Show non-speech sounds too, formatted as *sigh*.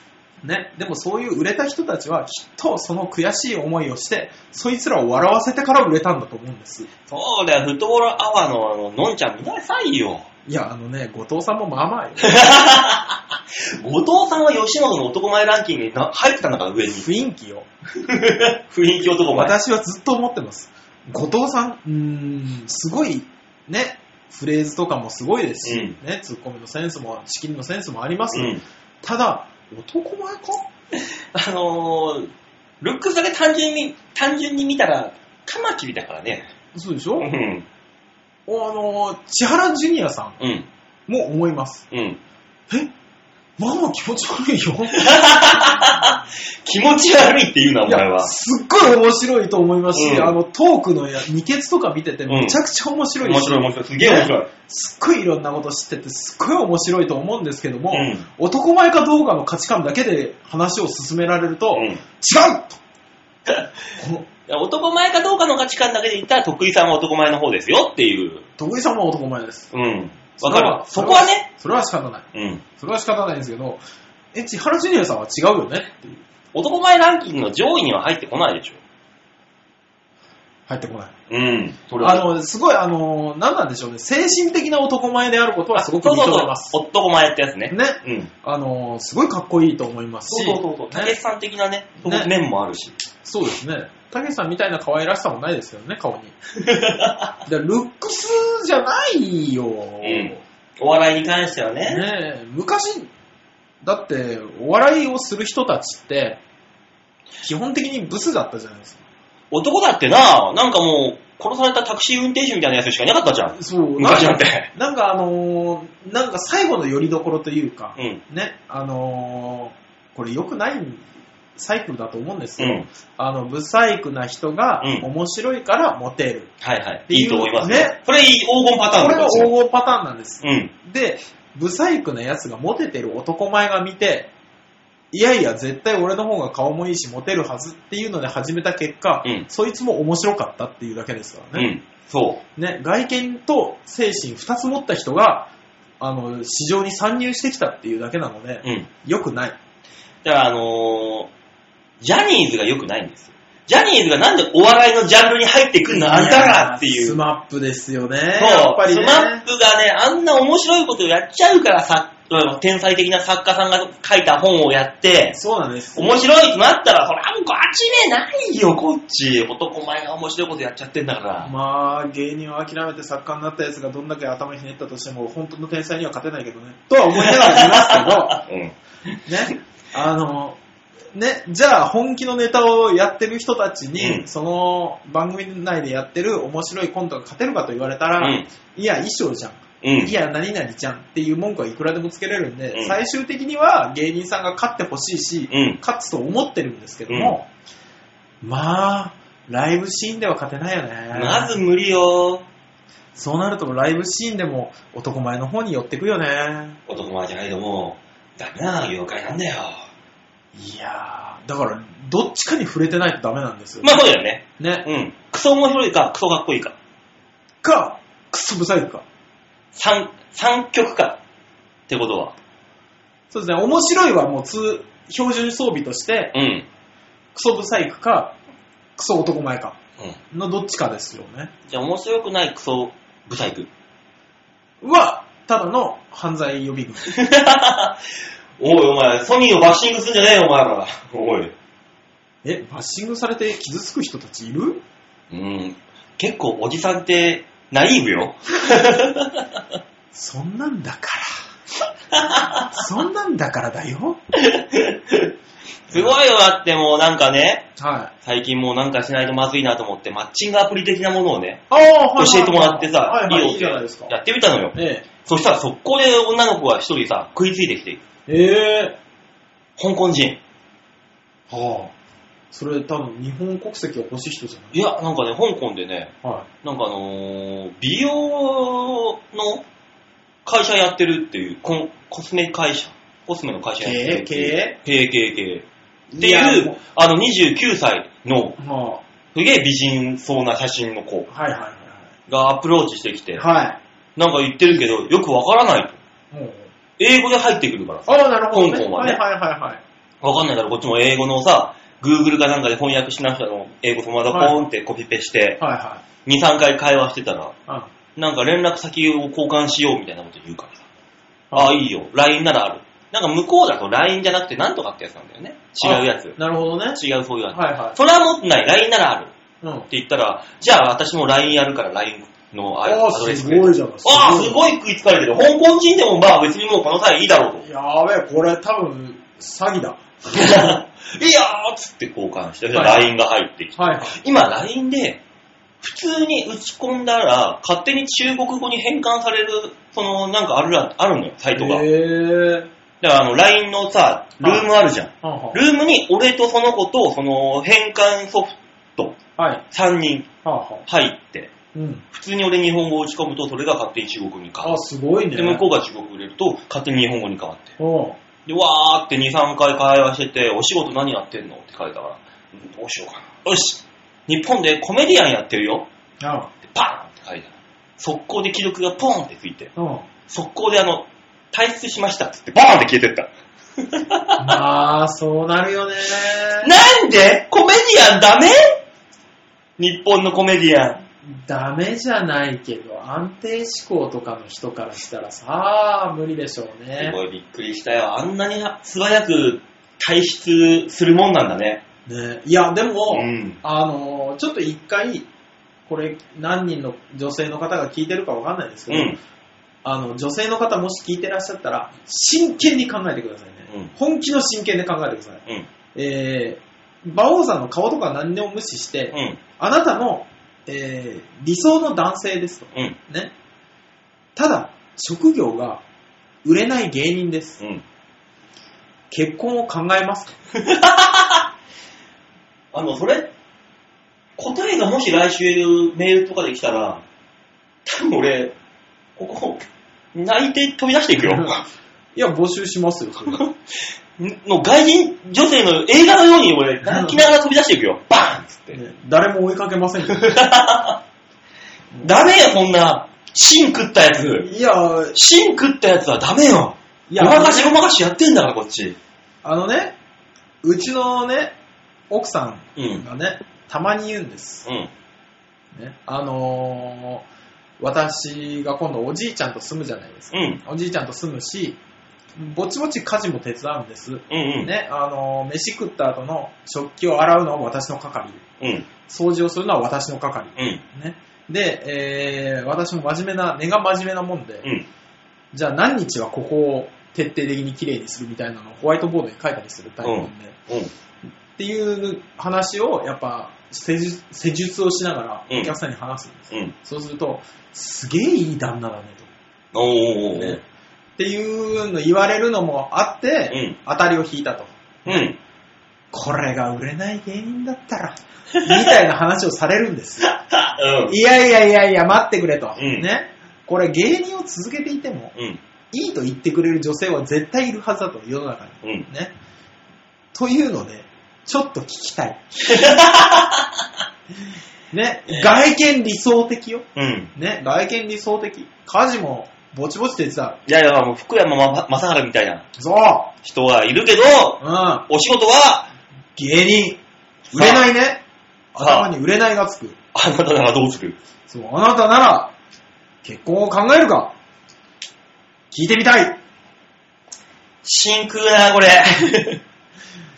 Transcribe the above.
ね。でもそういう売れた人たちはきっとその悔しい思いをして、そいつらを笑わせてから売れたんだと思うんです。そうだよ、フットボールアワーのあの、のんちゃん見なさいよ。いや、あのね、後藤さんもま *laughs* あまあよ。後藤さんは吉本の男前ランキングにな入ってたんだから、上に。雰囲気よ。雰囲気男前。私はずっと思ってます。後藤さん、うーん、すごい、ね、フレーズとかもすごいですし、うね、ツッコミのセンスも、仕切りのセンスもあります。うん。ただ、男前かあのー、ルックスだけ単純に、単純に見たら、カマキリだからね。そうでしうょ、ん。あの、千原ジュニアさうん。んも思います。うん。えママ気持ち悪 *laughs* いよ。気持ち悪いって言うな、おい前や、は。すっごい面白いと思いますし、うんあの、トークのや、二ケツとか見ててめちゃくちゃ面白い面し、白い、面白い。すげえ面白い。すっごいいろんなこと知ってて、すっごい面白いと思うんですけども、うん男前かどうかの価値観だけで話を進められると、違う。うんとこいや男前かどうかの価値観だけで言ったら、徳井さんは男前の方ですよっていう。の、徳井さんは男前です。うん。わかる。そそれこはね。。それは仕方ない。うん。それは仕方ないんですけど、え、千原ジュニアさんは違うよねっていう。男前ランキングの上位には入ってこないでしょ。入ってこない。うん。そあの、すごい、あの、何なんでしょうね。精神的な男前であることはすごく認めます。そうそうそう。男前ってやつね。ね。うん。あの、すごいかっこいいと思いますし、そうそう。たけしさん的なね、ねそう面もあるし。そうですね。たけしさんみたいな可愛らしさもないですよね、 *laughs* 顔に。でルックスじゃないよ。ねお笑いに関してはね。え昔、だって、お笑いをする人たちって、基本的にブスだったじゃないですか。男だってな、なんかもう、殺されたタクシー運転手みたいなやつしかいなかったじゃん。そう昔なんて。なんかあのーなんか最後の拠り所というか、うん。ね、あのーこれ良くないサイクルだと思うんですうけど、ん。あの、ブサイクな人がうん面白いからモテる。はいはい。いいと思います。ねね。これいい黄金パターンこれだがよ黄金パターンなんです。うん。で、ブサイクなやつがモテてる男前が見て、いやいや、絶対俺の方が顔もいいし、モテるはずっていうので始めた結果、うんそいつも面白かったっていうだけですからうね。ん。そう。ね、外見と精神二つ持った人が、あの、市場に参入してきたっていうだけなので、うん。良くない。だからあのー、ジャニーズが良くないんですよ。ジャニーズがなんでお笑いのジャンルに入ってくんのあんたらっていう。スマップですよね。そうやっぱりね。スマップがね、あんな面白いことをやっちゃうからさ、天才的な作家さんが書いた本をやって、そうなんです。面白いとなったら、そらもうこっちねないよ、こっち。男前が面白いことやっちゃってんだから。まあ、芸人を諦めて作家になったやつがどんだけ頭ひねったとしても、本当の天才には勝てないけどね。とは思いながらうん。言いますけど、ね。あの、ね、じゃあ本気のネタをやってる人たちに、うんその番組内でやってる面白いコントが勝てるかと言われたら、うんいや、衣装じゃん。うんい。や、何々じゃんっていう文句はいくらでもつけれるんで、うん最終的には芸人さんが勝ってほしいし、うん。勝つと思ってるんですけども、まあ、ライブシーンでは勝てないよね。まず無理よ。そうなるとライブシーンでも男前の方に寄ってくよね。男前じゃないともう、ダメな業界なんだよ。いやー、だから、どっちかに触れてないとダメなんですよ。まあそうだよね。ね。うん。クソ面白いか、クソかっこいいか。か、クソブサイクか。三、三曲か。ってことは。そうですね、面白いはもう通、標準装備として、うん。クソブサイクか、クソ男前か。うん。のどっちかですよね。じゃあ面白くないクソ、ブサイク。は、ただの犯罪予備 *laughs* 軍。おいお前、ソニーをバッシングすんじゃねえよ、お前ら。おい。え、バッシングされて傷つく人たちいるうん。結構おじさんって、ナイーブよ。そんなんだから。 *laughs* そんなんだからだよ。すごいよ、だってもうなんかね、はい。最近もうなんかしないとまずいなと思って、マッチングアプリ的なものをね、ああ、はいはいはい。教えてもらってはさ、いはい、いよいじゃないですか。やってみたのよ。えそしたら速攻で女の子が一人さ、食いついてきて、え。ええ。香港人。はそれ多分日本国籍が欲しい人じゃないいや、なんかね、香港でね、はなんかあのー美容の会社やってるっていう、コンコスメ会社、コスメの会社やってるっていう。経営経営経営営っていう、あの、29歳の、はすげえ美人そうな写真の子あ、はいはいはがアプローチしてきてい。、はなんか言ってるけど、よくわからないと。い。もう英語で入ってくるからさ。ああ、なるほど、ね。香港はねはいはいはいはい。わかんないからこっちも英語のさ、Google かなんかで翻訳しなくても、英語そのままポーンってコピペして、はいはい。 2、3回会話してたら、あなんか連絡先を交換しようみたいなこと言うからさ。ああ、いいよ。LINE ならある。なんか向こうだと LINE じゃなくてなんとかってやつなんだよね。違うやつ。なるほどね。違うそういうやつ。はいはそれは持ってない。LINE ならある。っい。うん。て言ったら、じゃあ私も LINE やるから LINE のアああ、ドレスすくれごいじゃないああ、すごい食いつかれてる。香港人でもまあ別にもうこの際いいだろうと。 *laughs* い。やべえ、これ多分、詐欺だ。いやーっつって交換して、はい LINE が入ってきて。はいはい。今 LINE で、普通に打ち込んだら、勝手に中国語に変換される、その、なんかあるら、あるのよ、サイトが。へえ。だからあの、LINE のさ、ルームあるじゃん。はんはんルームに俺とその子と、その、変換ソフト、はい。 3人はあはあ。入って、うん。普通に俺日本語を打ち込むと、それが勝手に中国語に変わああ、る。すごいね。で、向こうが中国語入れると、勝手に日本語に変わって。うん。で、わーって2、3回会話してて、お仕事何やってんのって書いたから、うんどうしようかな。よし日本でコメディアンやってるよあってパーンって書いたら、速攻で記録がポーンってついて、あ。うん。速攻であの、退出しましたって言って、バーンって消えてった。 *laughs* まあ、そうなるよね。なんでコメディアンダメ日本のコメディアン。ダメじゃないけど、安定志向とかの人からしたらさあ、無理でしょうすね。ごいびっくりしたよ。あんなに素早く退出するもんなんだね。ねいや、でも、うん。あのーちょっと一回、これ何人の女性の方が聞いてるかわかんないですけうど、ん。あの、女性の方もし聞いてらっしゃったら、真剣に考えてくださいね。うん本気の真剣で考えてください。うん。えー、馬王さんの顔とか何でも無視して、うん。あなたの、えー理想の男性ですと。うん。ね。ただ、職業が売れない芸人です。うん。結婚を考えますかあの、それ、答えがもし来週メールとかで来たら、多分俺、ここ、泣いて飛び出していくよ。いや、募集しますよ、それの外人女性の映画のように俺、泣きながら飛び出していくよ。バーンっつって。ね誰も追いかけませんよ。ダメよ、そんな。芯食ったやつ。いや、芯食ったやつはダメよ。いごや、まかしごまかしやってんだから、こっち。あのね、うちのね、奥さうんん。がね、たまに言うんです。うん。ね、あのー私が今度おじいちゃんと住むじゃないですか。うん。おじいちゃんと住むし、ぼちぼち家事も手伝うんです。うん。ね、あのー飯食った後の食器を洗うのは私の係。うん。掃除をするのは私の係。うん。ね。で、えー私も真面目な、根が真面目なもんで、うん。じゃあ何日はここを徹底的に綺麗にするみたいなのをホワイトボードに書いたりするタイプなんで、うん。っていう話をやっぱ施術施術をしながうらんお客さんに話すんです、うん。そうするとすげえいい旦那だねおと、ねー。っていうの言われるのもあって、うん。当たりを引いたとうん。これが売れない芸人だったらみたいな話をされるんですよ *laughs* うん。いやいやいやいや待ってくれと、うんねこれ芸人を続けていてもうん。いいと言ってくれる女性は絶対いるはずだと世の中にうん。ね。というので、ちょっと聞きたい。ね、外見理想的よ。うん。ね、外見理想的。家事もぼちぼち手伝う。いやいや、もう福山ま雅治みたいなそう人はいるけど、うん。お仕事は、芸人。売れないね。さあ頭に売れないがつく。あなたならどうするそう、あなたなら、結婚を考えるか聞いてみたい真空だな、これ。